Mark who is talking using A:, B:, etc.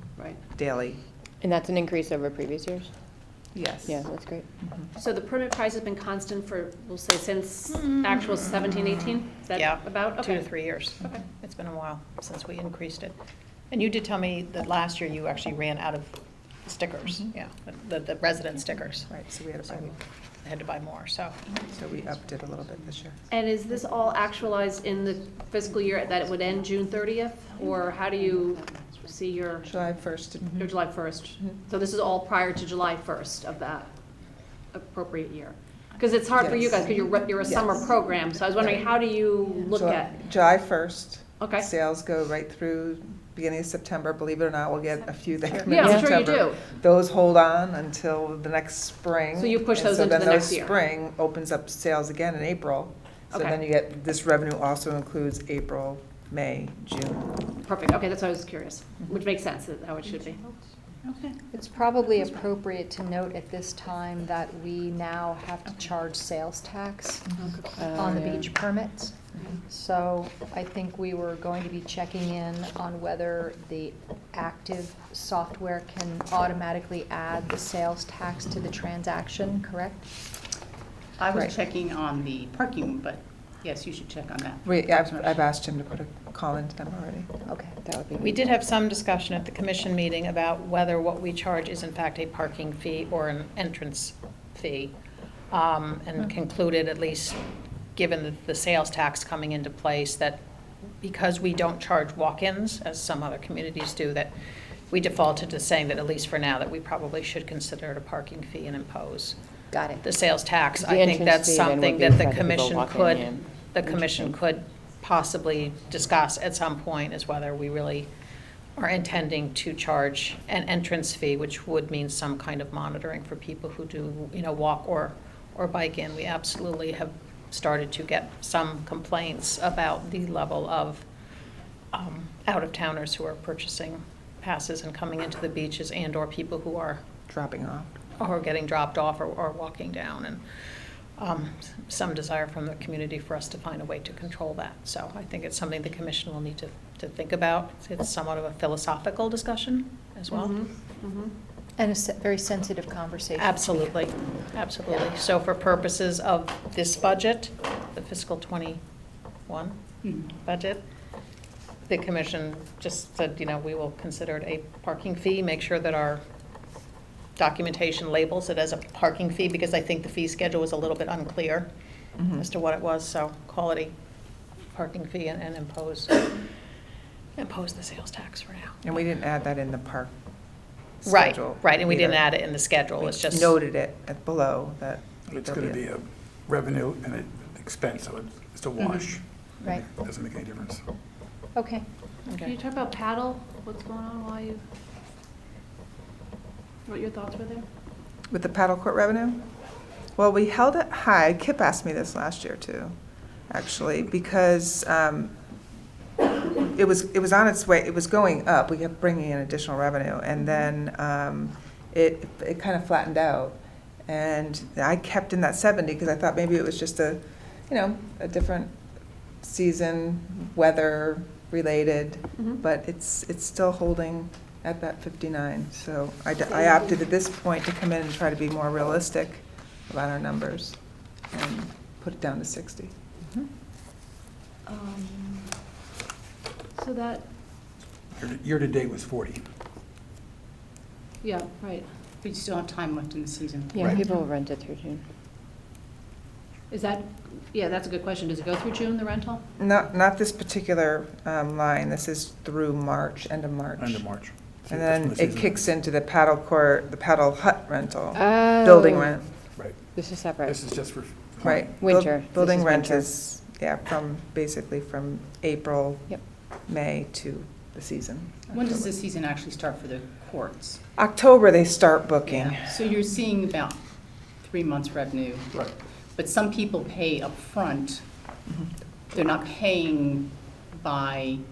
A: Right.
B: daily,
C: And that's an increase over previous years?
B: yes.
C: Yeah, that's great.
B: Mhm.
A: So the permit price has been constant for, we'll say, since
B: Mm-hmm.
A: actual seventeen, eighteen? Is
D: Yeah,
A: that about?
D: Two to
A: Okay.
D: three years.
A: Okay.
D: It's been a while since we increased it. And you did tell me that last year you actually ran out of stickers,
B: Mhm.
D: yeah, the, the resident stickers.
B: Right, so we had
D: So
B: a,
D: we Had to buy more, so.
B: so we upped it a little bit this year.
A: And is this all actualized in the fiscal year that it would end June thirtieth? Or how do you see your,
B: July 1st, to-
A: your July first? So this is all prior to July first of that appropriate year? Because it's hard for you
B: Yes.
A: guys, because you're, re- you're a summer
B: Yes.
A: program, so I was wondering, how do you look
B: July-
A: at?
B: July 1st.
A: Okay.
B: Sales go right through beginning of September. Believe it or not, we'll get a few that come in
A: Yeah, I'm sure you
B: September.
A: do.
B: Those hold on until the next spring.
A: So you push
B: and
A: those
B: so
A: into
B: then
A: the
B: those
A: next year.
B: Spring opens up sales again in April. So
A: Okay.
B: then you get, this revenue also includes April, May, June.
A: Perfect, okay, that's what I was curious, which makes sense, that how it should be.
E: It's probably appropriate to note at this time that we now have to charge sales tax on the
C: Oh, yeah.
E: beach permits. So I think we were going to be checking in on whether the active software can automatically add the sales tax to the transaction, correct?
F: I
B: Right.
F: was checking on the parking, but yes, you should check on that.
B: Wait, I've, I've asked him to put a call into them already.
E: Okay.
C: That would be.
D: We did have some discussion at the commission meeting about whether what we charge is in fact a parking fee or an entrance fee. um,
C: Hmm.
D: And concluded, at least, given the, the sales tax coming into place, that because we don't charge walk-ins, as some other communities do, that we defaulted to saying that at least for now, that we probably should consider it a parking fee and impose
C: Got it.
D: the sales tax.
C: The
D: I think
C: entrance
D: that's
C: fee then would
D: something
C: be
D: that the
C: for people
D: commission
C: walking
D: could,
C: in.
D: the commission could possibly discuss at some point is whether we really are intending to charge an entrance fee, which would mean some kind of monitoring for people who do, you know, walk or, or bike in. We absolutely have started to get some complaints about the level of um, out-of-towners who are purchasing passes and coming into the beaches and/or people who are
B: Dropping off.
D: or getting dropped off or, or walking down, and um, some desire from the community for us to find a way to control that. So I think it's something the commission will need to, to think about. It's somewhat of a philosophical discussion as well.
A: Mhm, mhm.
E: And a se- very sensitive conversation.
D: Absolutely, absolutely. So for purposes of this budget, the fiscal twenty-one
F: Mhm.
D: budget, the commission just said, you know, we will consider it a parking fee, make sure that our documentation labels it as a parking fee, because I think the fee schedule was a little bit unclear
B: Mhm.
D: as to what it was, so quality parking fee and and impose, impose the sales tax for now.
B: And we didn't add that in the park
D: Right,
B: schedule.
D: right, and we didn't
B: either.
D: add it in the schedule, it's just.
B: Noted it at below that.
G: It's
B: there'll
G: going to be a revenue and an expense, so it's- it's a
B: Mm-hmm.
G: wash.
E: Right,
G: Doesn't make any difference.
E: okay.
D: Okay.
A: Can you talk about paddle? What's going on while you, what your thoughts were there?
B: With the paddle court revenue? Well, we held it high. Kip asked me this last year too, actually, because um, it was, it was on its way, it was going up. We kept bringing in additional revenue. And then um, it, it kind of flattened out. And I kept in that 70 because I thought maybe it was just a, you know, a different season, weather related.
A: Mhm.
B: But it's, it's still holding at that 59. So I d- I opted at this point to come in and try to be more realistic about our numbers and put it down to 60.
C: Mm-hmm.
A: Um, So that,
G: Year- Year-to-date was 40.
A: yeah, right.
F: We still have time left in the season.
C: Yeah,
G: Right.
C: people will rent it through June.
A: Is that, yeah, that's a good question. Does it go through June, the rental?
B: Not, not this particular um, line, this is through March, end of March.
G: End of March. So
B: And
G: that's when
B: then
G: the
B: it
G: season-
B: kicks into the paddle court, the paddle hut rental,
C: Oh.
B: building rent,
G: Right.
C: This is separate.
G: This is just for.
B: right? Buil-
C: Winter. This
B: Building
C: is
B: rent
C: winter.
B: is, yeah, from, basically from April,
C: Yep.
B: May to the season.
F: When does
B: October.
F: the season actually start for the courts?
B: October, they start booking.
F: So you're seeing about three months' revenue,
G: Right.
F: but some people pay upfront. They're not paying by,